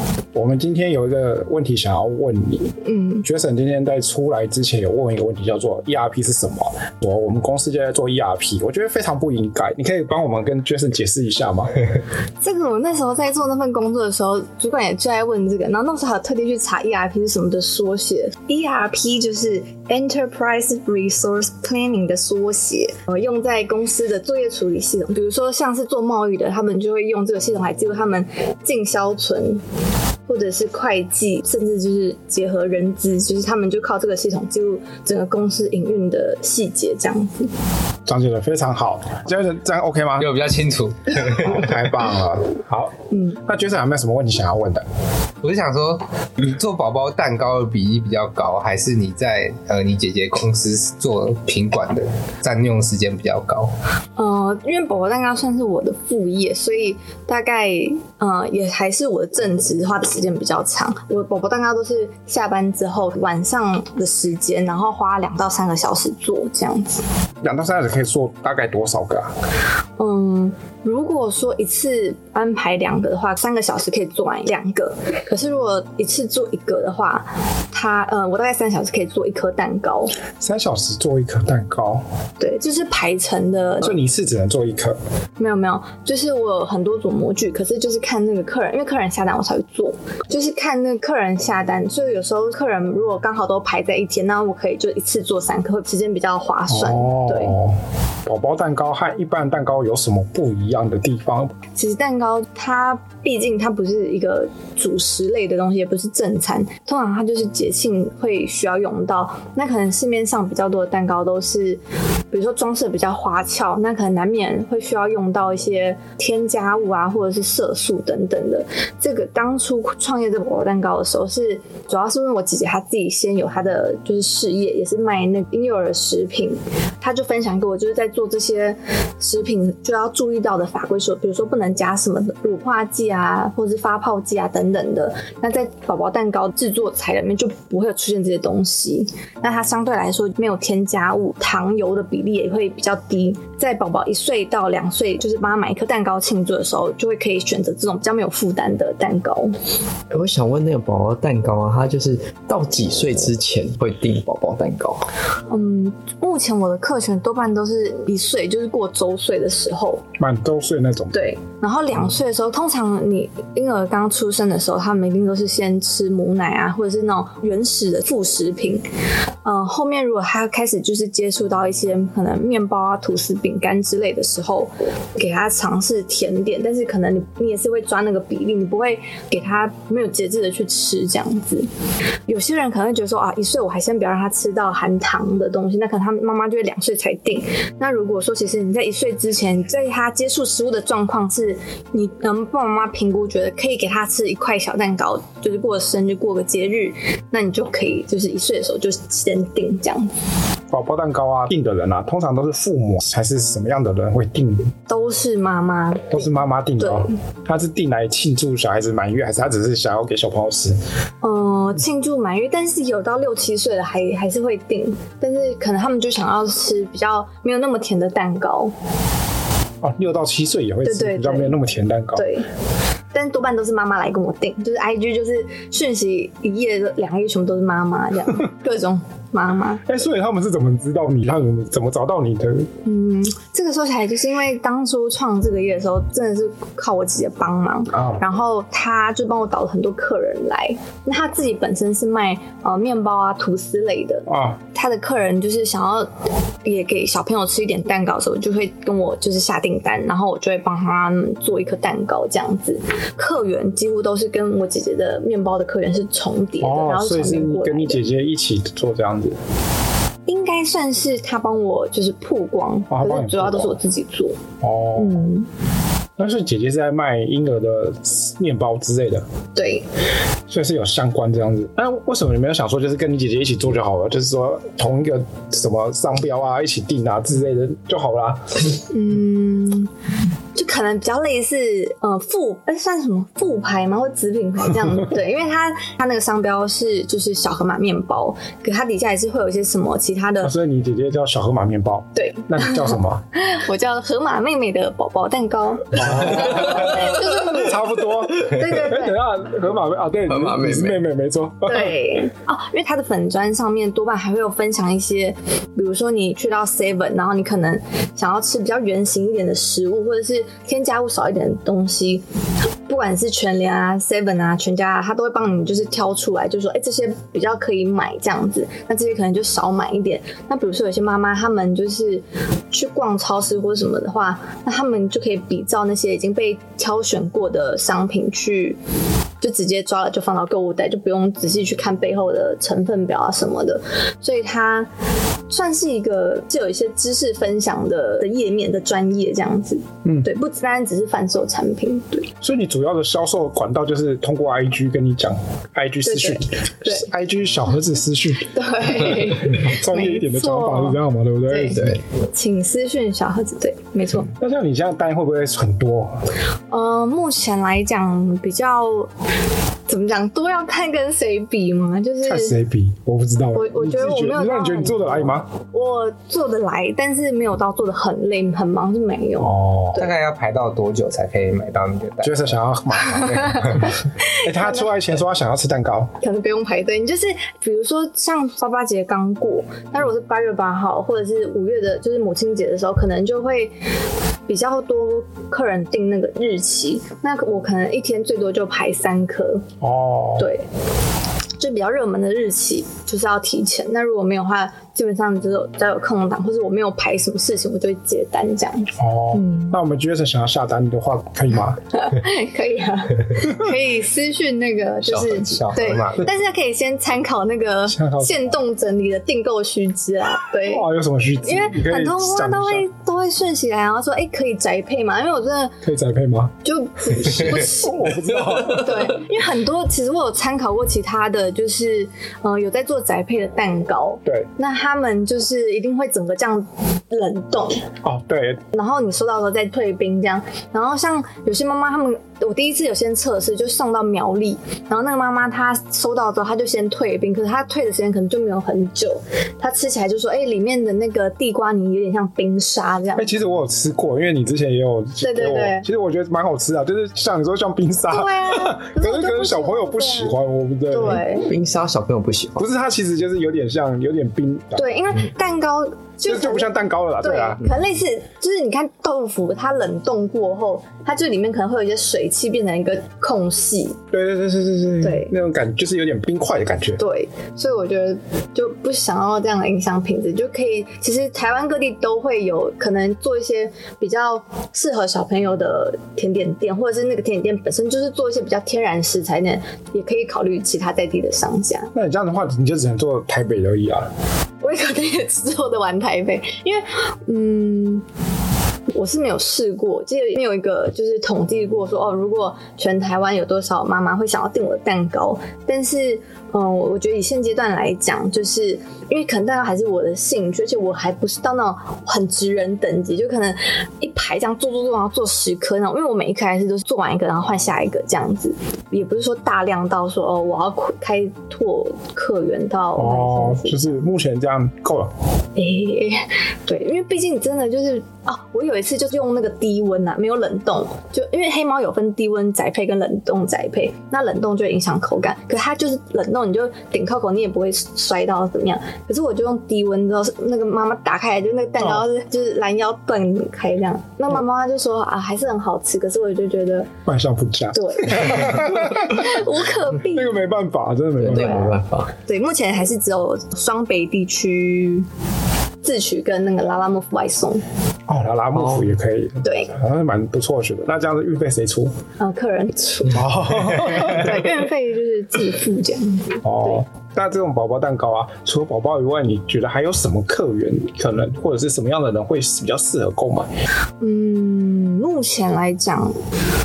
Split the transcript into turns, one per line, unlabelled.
我们今天有一个问题想要问你
嗯，
，Jason 今天在出来之前有问一个问题，叫做 ERP 是什么？我我们公司就在做 ERP，我觉得非常不应该。你可以帮我们跟 Jason 解释一下吗？
这个我那时候在做那份工作的时候，主管也最爱问这个，然后那时候还有特地去查 ERP 是什么的缩写，ERP 就是 Enterprise Resource Planning 的缩写，呃，用在公司的作业处理系统，比如说像是做贸易的，他们就会用这个系统来记录他们进销存。或者是会计，甚至就是结合人资，就是他们就靠这个系统记录整个公司营运的细节，这样子。
讲解的非常好，Jason 这样 OK 吗？
有比较清楚，
好太棒了，好，
嗯，
那 Jason 有没有什么问题想要问的？
我是想说，你做宝宝蛋糕的比例比较高，还是你在呃你姐姐公司做品管的占用时间比较高？
呃，因为宝宝蛋糕算是我的副业，所以大概呃也还是我的正职花的时间比较长。我宝宝蛋糕都是下班之后晚上的时间，然后花两到三个小时做这样子。
两到三小时可以做大概多少个啊？
嗯，如果说一次安排两个的话，三个小时可以做完两个。可是如果一次做一个的话，它呃我大概三小时可以做一颗蛋糕。
三小时做一颗蛋糕，
对，就是排成的
所以你一次只能做一颗。
没有没有，就是我有很多组模具，可是就是看那个客人，因为客人下单我才会做，就是看那个客人下单，所以有时候客人如果刚好都排在一天，那我可以就一次做三颗，会时间比较划算。
哦
对，，
宝宝蛋糕和一般蛋糕有什么不一样的地方？
其实蛋糕它毕竟它不是一个主食类的东西，也不是正餐，通常它就是节庆会需要用到。那可能市面上比较多的蛋糕都是，比如说装饰比较花俏，那可能难免会需要用到一些添加物啊，或者是色素等等的。这个当初创业这个宝宝蛋糕的时候是，主要是因为我姐姐她自己先有她的就是事业，也是卖那个婴幼儿食品，她就分享给我，就是在做这些食品就要注意到的法规说，比如说不能加什么乳化剂啊，或者是发泡剂啊等等的。那在宝宝蛋糕制作材料里面就不会有出现这些东西。那它相对来说没有添加物，糖油的比例也会比较低。在宝宝一岁到两岁，就是帮他买一颗蛋糕庆祝的时候，就会可以选择这种比较没有负担的蛋糕。
我想问那个宝宝蛋糕啊，它就是到几岁之前会订宝宝蛋糕？
嗯，目前我的客群多半都是一岁，就是过周岁的时候，
满周岁那种，
对，然后两岁的时候，通常你婴儿刚出生的时候，他们一定都是先吃母奶啊，或者是那种原始的副食品。嗯、后面如果他开始就是接触到一些可能面包啊、吐司、饼干之类的时候，给他尝试甜点，但是可能你你也是会抓那个比例，你不会给他没有节制的去吃这样子。有些人可能会觉得说啊，一岁我还先不要让他吃到含糖的东西，那可能他妈妈就会两岁才定。那如果说其实你在一岁之前，在他接触食物的状况是，你能帮妈妈评估，觉得可以给他吃一块小蛋糕，就是过生日过个节日，那你就可以就是一岁的时候就先定这样子。
宝宝蛋糕啊，订的人啊，通常都是父母还是什么样的人会订？
都是妈妈，
都是妈妈订的、哦
对，
他是订来庆祝小孩子满月，还是他只是想要给小朋友吃？
呃，庆祝满月，但是有到六七岁了还还是会定，但是可能他们就想要吃比较没有那么甜的蛋糕，
哦，六到七岁也会吃，
对对
比较没有那么甜蛋糕。
对。但多半都是妈妈来跟我订，就是 I G 就是讯息一页两页全部都是妈妈这样，各种妈妈。
哎、所以他们是怎么知道你，让你们怎么找到你的？
嗯，这个说起来，就是因为当初创这个月的时候，真的是靠我姐姐帮忙，
啊
然后她就帮我导了很多客人来。那她自己本身是卖呃面包啊、吐司类的，
啊，
她的客人就是想要也给小朋友吃一点蛋糕的时候，就会跟我就是下订单，然后我就会帮他们做一颗蛋糕这样子。客源几乎都是跟我姐姐的面包的客源是重叠的，
哦
然，后
所
重
以是
叠
你
过来
跟你
的。
姐姐一起做这样子，
应该算是她帮我就是曝光，
她哦帮
可
你
是主要
曝
都是
光
我自己做。
哦，
嗯，
但是姐姐是在卖婴儿的面包之类的，
对。
所以是有相关这样子。但为什么你没有想说，就是跟你姐姐一起做就好了？就是说同一个什么商标啊，一起订啊之类的就好啦。
嗯，就可能比较类似，呃，副哎、算什么副牌吗，或子品牌这样？对，因为它它那个商标是就是小河马面包，可它底下也是会有一些什么其他 的
啊、。所以你姐姐叫小河马面包，
对
那你叫什 么？
我叫河马妹妹的宝宝蛋糕，就是
差不多。
对对
哎哎，等一
对。
下，河马妹啊，对，
河马妹妹
你是妹妹没错。
对哦，因为它的粉砖上面多半还会有分享一些，比如说你去到 Seven，然后你可能想要吃比较圆形一点的食物，或者是添加物少一点的东西，不管是全联啊、Seven 啊、全家啊，它都会帮你就是挑出来，就说哎、这些比较可以买这样子，那这些可能就少买一点。那比如说有些妈妈她们就是去逛超市或者什么的话，那他们就可以比照那些已经被挑选过的商品去。就直接抓了，就放到购物袋，就不用仔细去看背后的成分表啊什么的。所以它算是一个是有一些知识分享的的页面的专业这样子。
嗯
对，不单单只是贩售产品，对。
所以你主要的销售管道就是通过 IG 跟你讲，IG 私讯
对
，IG 小盒子私 讯，
对，
专业一点的讲法是这样嘛，对不对？
对
对，
请私讯小盒子，对，没错。
那像你这样单会不会很多？
呃，目前来讲比较怎么讲，都要看跟谁比嘛，就是
看谁比，我不知道。
我我
你
觉得
自己
我没有
那
到
你觉得你做得来吗？
我做得来，但是没有到做的很累很忙是没有。
哦，
大概要排到多久才可以买到你的蛋糕？
就是想要买。 哎，他出来前说他想要吃蛋糕，
可能不用排队，你就是比如说像八八节刚过，那如果是八月八号或者是五月的，就是母亲节的时候，可能就会比较多客人定那个日期，那我可能一天最多就排三颗，
哦，
对。就比较热门的日期，就是要提前。那如果没有的话，基本上只有只要有空档，或者我没有排什么事情，我就会接单这样子。
哦，
嗯
那我们 Jason 想要下单的话，可以吗？
可以啊， 可以私讯那个，就
小盒
是
子
小盒
对
嘛，
但是可以先参考那个
参考
限动整理的订购须知啊，对。
哇，有什么需求？
因为
你可以
很多妈
讲
妈
一下
都会都会顺起来，然后说：“哎、可以宅配吗？”因为我真的
可以宅配吗？
就不行，
我不知道。
对，因为很多其实我有参考过其他的，就是嗯、呃有在做宅配的蛋糕，
对，
那他们就是一定会整个这样冷冻，
哦，对，
然后你收到的时候再退冰这样。然后像有些妈妈她们，我第一次有先测试，就送到苗栗，然后那个妈妈她收到之后，她就先退冰，可是她退的时间可能就没有很久，她吃起来就说，哎、里面的那个地瓜泥有点像冰沙这样
哎、。其实我有吃过，因为你之前也有
对对
给我
对
其实我觉得蛮好吃的，啊就是像你说像冰沙，
对啊，
可
我
是
就
可能小朋友不喜欢，我不对。
对。对
冰沙小朋友不喜欢
不，是，它其实就是有点像，有点冰，
对，因 为蛋糕就
就就不像蛋糕了啦，
对，
对啊，
可能类似就是你看豆腐，它冷冻过后，它就里面可能会有一些水汽变成一个空隙，
对对对对对对
对
那种感觉就是有点冰块的感觉，
对，所以我觉得就不想要这样的影响品质，就可以。其实台湾各地都会有可能做一些比较适合小朋友的甜点店，或者是那个甜点店本身就是做一些比较天然食材的，也可以考虑其他在地的商家。
那你这样的话，你就只能做台北而已啊。
我可能也只做得完台北，因为嗯。我是没有试过，记得有一个就是统计过说哦，如果全台湾有多少妈妈会想要订我的蛋糕，但是嗯，我觉得以现阶段来讲，就是因为可能蛋糕还是我的兴趣，而且我还不是到那种很职人等级，就可能一排这样做做做，然后做十颗那种，因为我每一颗还是都是做完一个，然后换下一个这样子，也不是说大量到说哦，我要开拓客源到哪一些
哦，
地方
就是目前这样够了。
诶、对，因为毕竟真的就是哦，我有一次就是用那个低温啊，没有冷冻，就因为黑猫有分低温宅配跟冷冻宅配，那冷冻就会影响口感，可它就是冷冻，你就顶扣口，你也不会摔到怎么样。可是我就用低温之后，那个妈妈打开来，就那个蛋糕是、就是拦腰断开这样，那妈妈就说啊，还是很好吃，可是我就觉得
卖相不佳，
对，无可避
那个没办法，真的没
对，
办法。
那个没办法。
对，目前还是只有双北地区自取跟那个拉拉木夫外送，
哦，拉拉幕府也可以，
对，
好像蛮不错的选择。那这样子运费谁出？
呃，客人 出，
哦
对，运费就是自付这样。
哦，那这种宝宝蛋糕啊，除了宝宝以外，你觉得还有什么客源可能，或者是什么样的人会比较适合购买？
嗯，目前来讲，